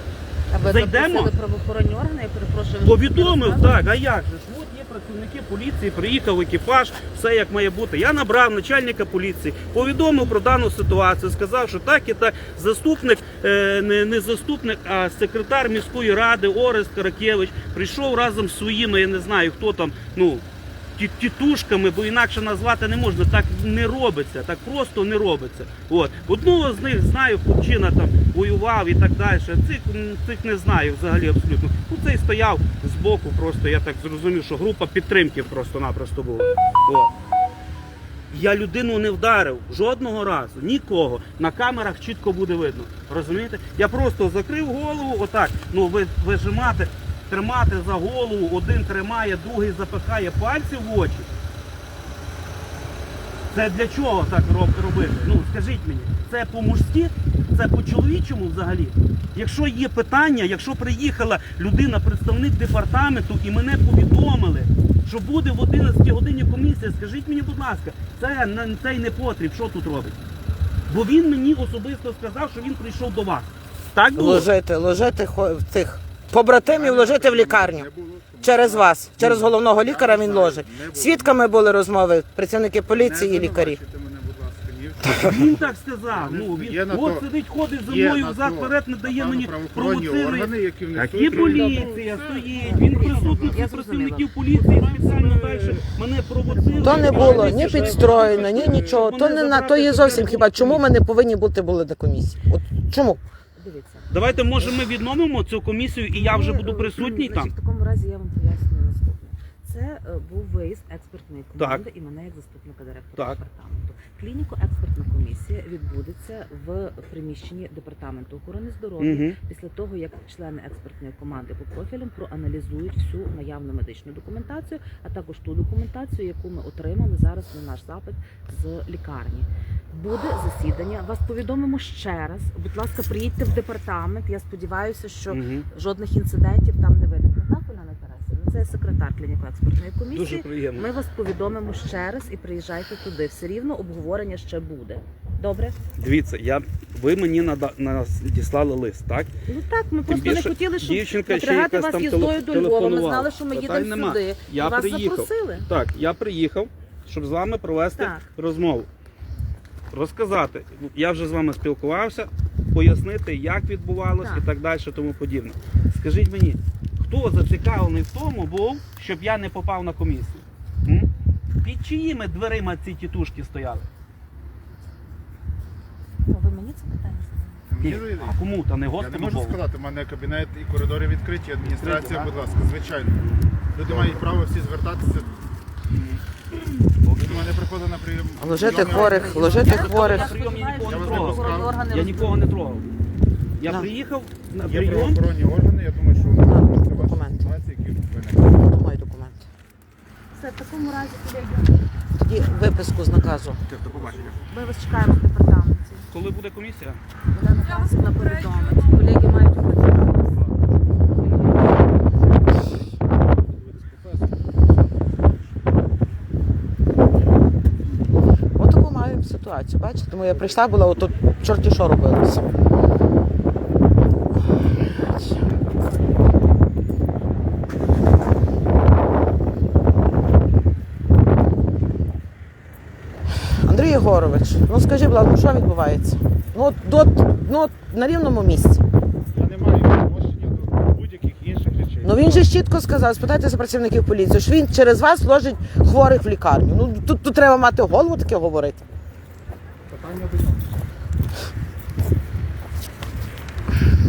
А ви Зайдемо? запросили правоохоронні органи, я перепрошую. ви Повідомив, так, а як же ж? От є працівники поліції, приїхав екіпаж, все як має бути. Я набрав начальника поліції, повідомив про дану ситуацію, сказав, що так і так. Заступник, е, не, не заступник, а секретар міської ради Орест Каракевич прийшов разом з своїми, я не знаю, хто там, ну. Ті- Тітушками, бо інакше назвати не можна, так не робиться, так просто не робиться. От одного з них знаю, хлопчина там воював і так далі. Цих, цих не знаю взагалі абсолютно. Ну цей стояв збоку, просто я так зрозумів, що група підтримки просто-напросто була. От. Я людину не вдарив жодного разу, нікого. На камерах чітко буде видно. Розумієте? Я просто закрив голову, отак. Ну, ви вижимати, тримати за голову, один тримає, другий запихає пальці в очі. Це для чого так роб- робити? Ну скажіть мені, це по-мужськи, це по-чоловічому взагалі. Якщо є питання, якщо приїхала людина, представник департаменту, і мене повідомили, що буде в 11 годині комісія, скажіть мені, будь ласка, це цей непотріб, що тут робить? Бо він мені особисто сказав, що він прийшов до вас. Так було? Ложити, ложити в цих побратимів, ложити в лікарню. Через вас, через головного лікаря він ложить. Свідками були розмови, працівники поліції і лікарі. Він так сказав. Ну він на от то- сидить, ходить за Є мною на взад то вперед, не дає мені правоохоронні провоцирує. органи, які внесуть поліція стоїть, він присутній працівників поліції спеціально далі мене провоцирує. То не було ні підстроєно, ні нічого. То не на то є зовсім хіба. Чому ми не повинні бути були на комісії? От чому? Дивіться. Давайте, може, ми відновимо цю комісію, і я вже буду е, присутній там. В такому разі я вам пояснюю наступне. Це е, був виїзд експертної команди і мене як заступника директора Так. департаменту. Клініко-експертна комісія відбудеться в приміщенні департаменту охорони здоров'я Угу. після того, як члени експертної команди по профілям проаналізують всю наявну медичну документацію, а також ту документацію, яку ми отримали зараз на наш запит з лікарні. Буде засідання. Вас повідомимо ще раз. Будь ласка, приїдьте в департамент. Я сподіваюся, що Угу. жодних інцидентів там не виникне. Так, Оляна Тарасівна? Це є секретар клініко-експертної Дуже комісії. приємно. Ми вас повідомимо ще раз і приїжджайте туди. Все рівно обговорення ще буде. Добре? Дивіться, я ви мені нада- надіслали лист, так? Ну так, ми просто більше не хотіли, щоб дівчинка ще напрягати якась вас там їздою теле- до Львова. Ми телефонувала. знали, що ми Питань їдемо нема. сюди. Я і вас приїхав. запросили. Так, я приїхав. щоб з вами провести Так. розмову. Розказати. Я вже з вами спілкувався, пояснити, як відбувалось Так. і так далі, тому подібне. Скажіть мені, хто зацікавлений в тому був, щоб я не попав на комісію? М? Під чиїми дверима ці тітушки стояли? Ну, ви мені це питання? Ні. А кому? Та не Я не можу Богу. сказати, у мене кабінет і коридори відкриті, адміністрація, Відкриті, будь ласка, звичайно. Люди мають право всі звертатися. До мене приходить на прийом. Ложити хворих, ложити хворих. прийом я нікого не трогав. Я нікого не трогав. Я Да. приїхав на Є прийом. правоохоронні органи, я думаю, що вони які виникли. Мої документи. Все, в такому разі, колеги, Тоді виписку з наказу. До побачення. ми вас чекаємо в департаменті. Коли буде комісія? Олена Тарасівна повідомить. Колеги мають опрацювати. Отаку маємо ситуацію, бачите? Тому я прийшла, була отут чорті що робилося. Андрій Єгорович, ну скажи, будь ласка, що відбувається? Ну, от, до, ну, от на рівному місці. Я не маю відношення до будь-яких інших речей. Ну він же ж чітко сказав, спитайтеся працівників поліції, що він через вас ложить хворих в лікарню. Ну тут, тут треба мати голову таке говорити. Питання до нього.